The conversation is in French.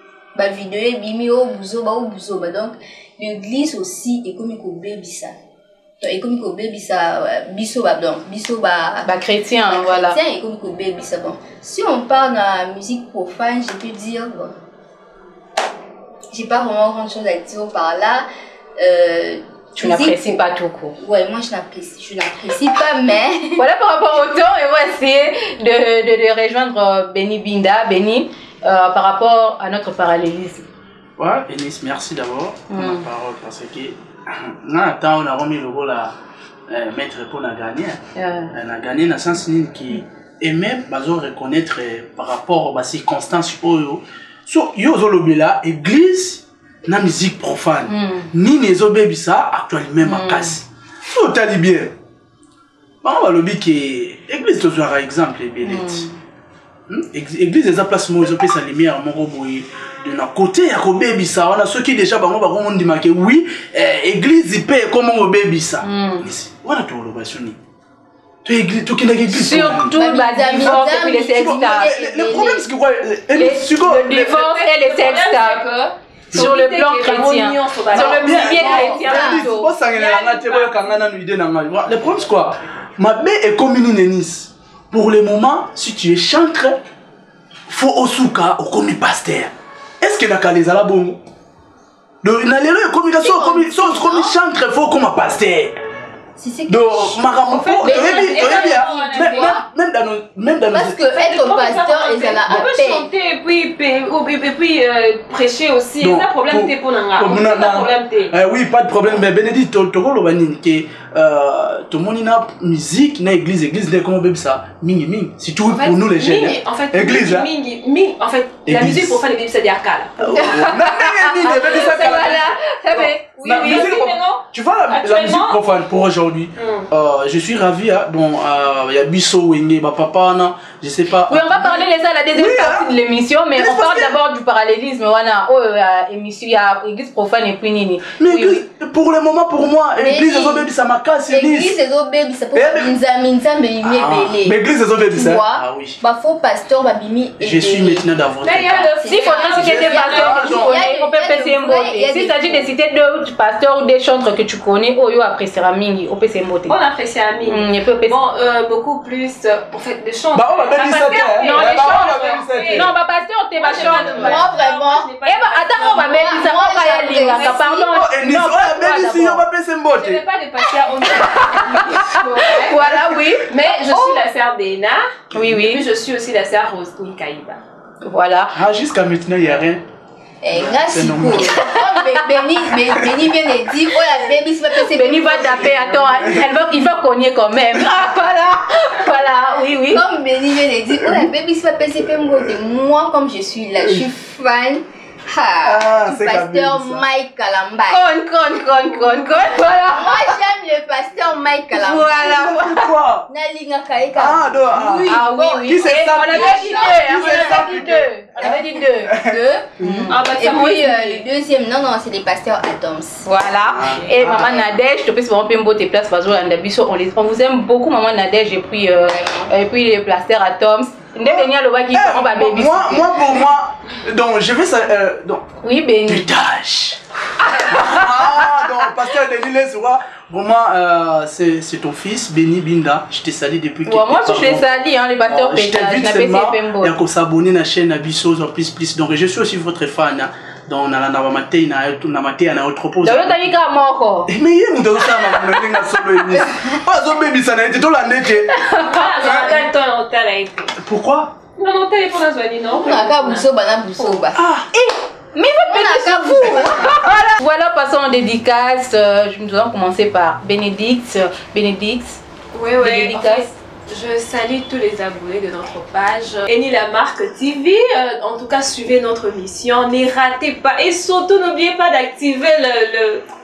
bavideo ebimi o buzoba o buzoba donc l'église aussi ekomi kobebisa ekomi kobebisa biso ba donc biso ba Bah, chrétien, bah, voilà. chrétien et comme Kobe ça bon. Si on parle la musique profane, je peux dire bon. J'ai pas vraiment grand chose à dire par là. Euh, Tu n'apprécies pas tout court. Ouais, moi je n'apprécie, je n'apprécie pas, mais Voilà par rapport au temps, et on va essayer de, de, de rejoindre euh, Benny Binda, Benny, par rapport à notre parallélisme. Ouais, Enis, merci d'abord pour Mm. la parole parce que na ata on a remis le rôle à euh, mettre pour la gagner. Euh, On a gagné dans le sens nini qui et même bazo reconnaître euh, par rapport aux circonstances oyo. So yo zolobela église na musique profane. mm, nini ezobebisa actuellement makasi so otali bien bango balobi ke église tozwaka exemple ebele ti? Ex- Hmm? église eza place moko ezopesa lumière moko boye. Na kote ya kobebisa wana soki déjà bango bakomondimake wi eh, église mpe ekoma kobebisa. Wana toloba so nini tokendaki égliseproblème sur le plan chrétien. sur le biais chrétien. osangelelanga te boyokanga nanu ide na ngai le problème c'est quoi? Mabe ekomi nini enise pour le moment si tu es chantre fo osuka okomi pasteur. Est ce que na kala ezala bongo? Donc, na lelo ekomi so okomi chantre fo okoma pasteur makambo po mais toyebi mais- toyebi ya mais- même- dans nos même dans nos Parce que être pasteur, ils ont On la peut paix. chanter et puis, puis, ou- et puis, et puis, euh, prêcher aussi. Non, C'est un problème Nanga. problème t'es. Oui, pas de problème. Mais Bénédicte, to- tokoloba nini ke euh, tomoni na musique na église église nde comment bébé ça mingi mingi surtout pour nous les jeunes Mingi, hein. en fait, église. Mingi, Mingi, en fait, la Église. musique pour faire les c'est des akala. Na ndenge nini ebebisa ça. Oui, Na oui, musique non. tu vois la, la musique profane pour aujourd'hui Mm. euh, je suis ravi hein, bon il y a biso wenge ba papa na je sais pas Oui, on va parler de ça à la deuxième Oui, partie hein. de l'émission, mais on parle que- d'abord du parallélisme. Voilà, oh, euh, émission, il y a église profane et puis nini. mais église, pour le moment pour moi église oui. ezobebisa makasi L'église nice ezobebisa po Eh, mais- nzambe nzambe bimi Ah, mais église ezobebisa Tu vois? ah oui bafaux pasteur babimi je suis maintenant dans votre Mais il y a cas. le S'il faudrait que des pasteurs que tu connais, on peut passer un mot. S'il s'agit de citer deux pasteurs ou des chantres que tu connais, oh yo appréciera mingi, se mot. On apprécie à mingi. Mm, bon, euh, beaucoup plus, en fait, des chantres. Bah, on va bien ça. Non, les chantres. Non, bah, pasteur, t'es ma chantre. Moi, vraiment. Eh bah, attends, on va mettre ça, on va y aller. Pardon. Non, on va passer un mot. Je n'ai pas de pasteurs, on Voilà, oui. Mais je suis la sœur d'Ena. Oui, oui. Et puis je suis aussi la sœur Rosny Kaïba. Voilà. Ah, jusqu'à maintenant, il n'y a rien. Eh, merci beaucoup. Béni, Béni vient de dire, oh la baby, c'est pas que c'est Béni va taper, attends, elle va, il va cogner quand même. Ah, voilà, voilà, oui, oui. Comme Béni vient de dire, oh la baby, c'est pas que c'est Moi, comme je suis là, je suis fan. Ah, ah pasteur Mike Kalamba. Con, con, con, con, con, voilà. Moi, j'aime le pasteur Mike Kalamba. Voilà. Pourquoi? Nalinga Kaika. Ah, non, ah. Oui, ah, oui, oui. Qui c'est ça? On avait dit deux, on avait dit deux. On avait dit deux. Deux. Ah, bah, Et puis, euh, le deuxième, non, non, c'est les pasteurs Adams. Voilà. Et maman Nadège, je te peux vraiment bien tes places, parce que on, les, on vous aime beaucoup, maman Nadège, et puis, euh, et puis les pasteurs Atoms. Ba baby Moi, moi pour moi, donc je vais ça. Euh, donc, oui, Béni. Putage. ah, donc, pasteur Denis Lesoua, vraiment, euh, c'est ton fils, Béni Binda. Je t'ai sali depuis que ouais, Moi, je l'ai sali, hein, les batteurs Je t'invite seulement, a s'abonner à la chaîne Abissos en plus, plus. Donc, je suis aussi votre fan. Hein. Donc nalanda bamatei na mateya na yo tropootayika moko me ye moto azosala makono ndenge asolo emisi oyo azobebisa na ye te tolanda ete pourquoi na mais fou voilà. voilà, passons en dédicace. Euh, nous allons commencer par Bénédicte. Bénédicte. Oui, oui. Dédicace. Je salue tous les abonnés de notre page Eni la marque TV. Euh, en tout cas, suivez notre mission. Ne ratez pas et surtout n'oubliez pas d'activer le,